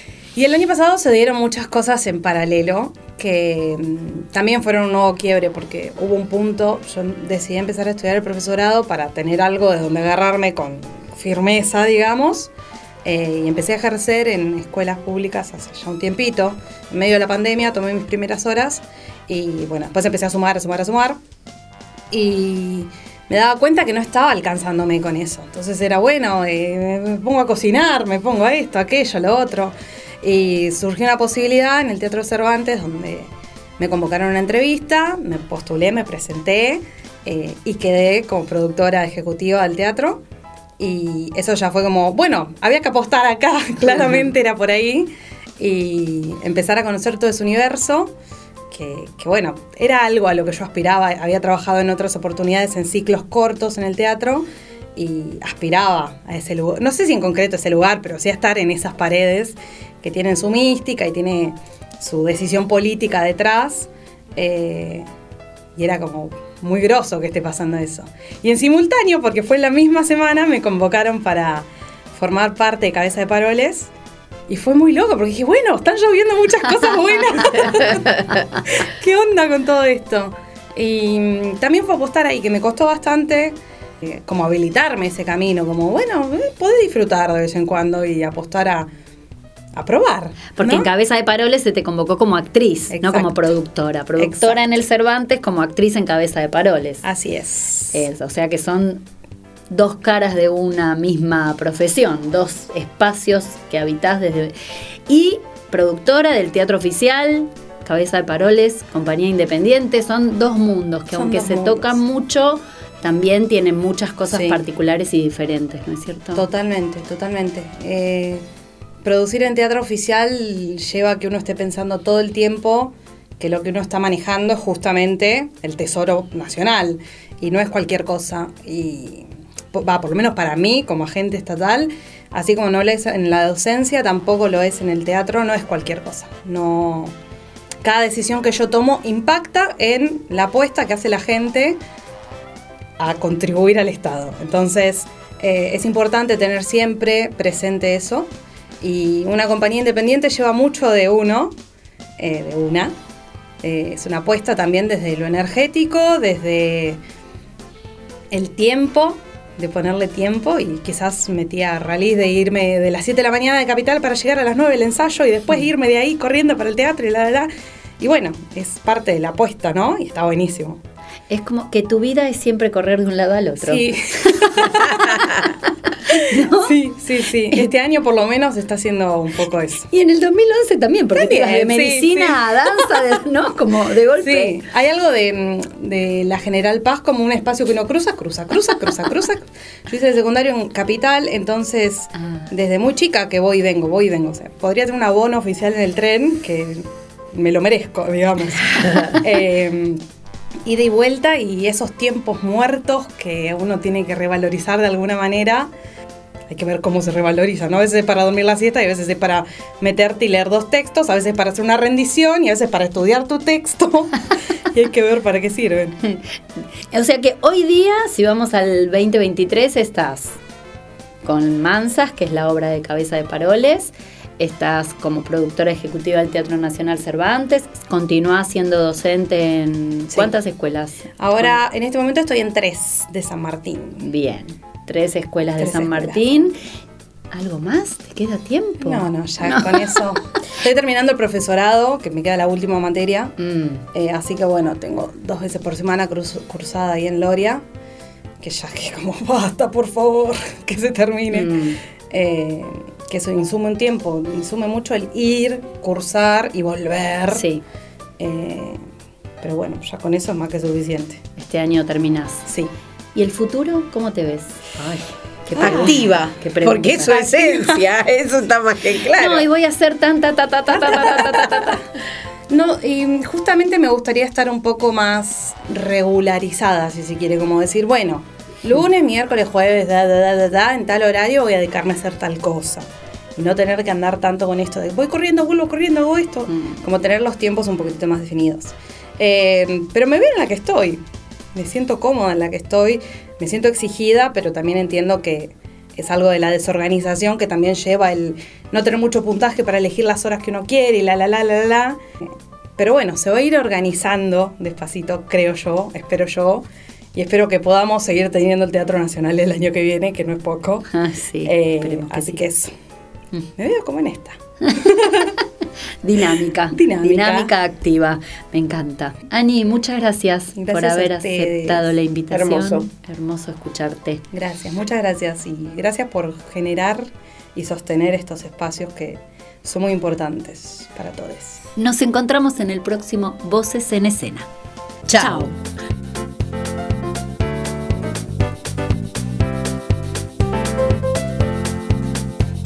Y el año pasado se dieron muchas cosas en paralelo que mm, también fueron un nuevo quiebre porque hubo un punto, yo decidí empezar a estudiar el profesorado para tener algo de donde agarrarme con firmeza, digamos, eh, y empecé a ejercer en escuelas públicas hace ya un tiempito. En medio de la pandemia tomé mis primeras horas y bueno, después empecé a sumar, a sumar, a sumar. Y me daba cuenta que no estaba alcanzándome con eso. Entonces era bueno, eh, me pongo a cocinar, me pongo a esto, aquello, lo otro. Y surgió una posibilidad en el Teatro Cervantes donde me convocaron a una entrevista, me postulé, me presenté eh, y quedé como productora ejecutiva del teatro. Y eso ya fue como, bueno, había que apostar acá, claramente era por ahí. Y empezar a conocer todo ese universo que, bueno, era algo a lo que yo aspiraba. Había trabajado en otras oportunidades en ciclos cortos en el teatro y aspiraba a ese lugar. No sé si en concreto ese lugar, pero sí a estar en esas paredes que tienen su mística y tiene su decisión política detrás. Eh, y era como muy groso que esté pasando eso. Y en simultáneo, porque fue la misma semana, me convocaron para formar parte de Cabeza de Paroles y fue muy loco porque dije, bueno, están lloviendo muchas cosas buenas. ¿Qué onda con todo esto? Y mm, también fue apostar ahí, que me costó bastante eh, como habilitarme ese camino, como, bueno, eh, podés disfrutar de vez en cuando y apostar a, a probar. Porque en Cabeza de Paroles se te convocó como actriz, no como productora. Productora en el Cervantes como actriz en Cabeza de Paroles. Así es. es. O sea que son dos caras de una misma profesión, dos espacios que habitas desde... Y productora del teatro oficial, Cabeza de Paroles, compañía independiente, son dos mundos que aunque se tocan mucho, también tienen muchas cosas particulares y diferentes, ¿no es cierto? Totalmente, totalmente. Eh, producir en teatro oficial lleva a que uno esté pensando todo el tiempo que lo que uno está manejando es justamente el tesoro nacional y no es cualquier cosa. Y va, por lo menos para mí como agente estatal, así como no lo es en la docencia, tampoco lo es en el teatro, no es cualquier cosa. No, cada decisión que yo tomo impacta en la apuesta que hace la gente a contribuir al Estado. Entonces, eh, es importante tener siempre presente eso. Y una compañía independiente lleva mucho de uno, eh, de una. Eh, es una apuesta también desde lo energético, desde el tiempo de ponerle tiempo y quizás metía a de irme de las 7 de la mañana de Capital para llegar a las 9 el ensayo y después irme de ahí corriendo para el teatro y la, la. Y bueno, es parte de la apuesta, ¿no? Y está buenísimo. Es como que tu vida es siempre correr de un lado al otro. Sí. Sí, sí, sí. Este año por lo menos está haciendo un poco eso. Y en el 2011 también, porque de medicina a danza, ¿no? Como de golpe. Sí, hay algo de, la General Paz como un espacio que uno cruza, cruza, cruza, cruza, cruza. Yo hice el secundario en Capital, entonces ah. desde muy chica que voy y vengo, voy y vengo. O sea, podría tener un abono oficial en el tren que me lo merezco, digamos. eh, ida y vuelta y esos tiempos muertos que uno tiene que revalorizar de alguna manera. Hay que ver cómo se revaloriza, ¿no? A veces es para dormir la siesta y a veces es para meterte y leer dos textos, a veces para hacer una rendición y a veces para estudiar tu texto. y hay que ver para qué sirven. o sea que hoy día, si vamos al 2023, estás con Mansas, que es la obra de cabeza de Paroles, estás como productora ejecutiva del Teatro Nacional Cervantes, continúas siendo docente en cuántas escuelas? Ahora, en este momento estoy en tres de San Martín. Bien, tres escuelas de San Martín. ¿Algo más? ¿Te queda tiempo? No, no, ya con eso. Estoy terminando el profesorado, que me queda la última materia. Mm. Eh, así que bueno, tengo dos veces por semana cursada ahí en Loria. Que ya que como basta, por favor, que se termine. Mm. Eh, que eso insume un tiempo, insume mucho el ir, cursar y volver. Sí. Eh, pero bueno, ya con eso es más que suficiente. Este año terminás. Sí. ¿Y el futuro cómo te ves? Ay. Qué activa, porque es su esencia, eso está más que claro. No, y voy a hacer tanta, ta, ta, ta, ta, ta, ta, ta, ta. No, y justamente me gustaría estar un poco más regularizada, si se quiere, como decir, bueno, lunes, miércoles, jueves, da, da, da, da, en tal horario voy a dedicarme a hacer tal cosa. Y no tener que andar tanto con esto de voy corriendo, vuelvo corriendo, hago esto. Mm. Como tener los tiempos un poquito más definidos. Eh, pero me veo en la que estoy. Me siento cómoda en la que estoy. Me siento exigida, pero también entiendo que es algo de la desorganización que también lleva el no tener mucho puntaje para elegir las horas que uno quiere y la, la, la, la, la. Pero bueno, se va a ir organizando despacito, creo yo, espero yo. Y espero que podamos seguir teniendo el Teatro Nacional el año que viene, que no es poco. Ah, sí, eh, así que eso. Mm. Me veo como en esta. Dinámica, dinámica, activa. Me encanta. Ani, muchas gracias, por haber aceptado la invitación. Hermoso. Hermoso escucharte. Gracias, muchas gracias. Y gracias por generar y sostener estos espacios que son muy importantes para todos. Nos encontramos en el próximo Voces en Escena. Chao.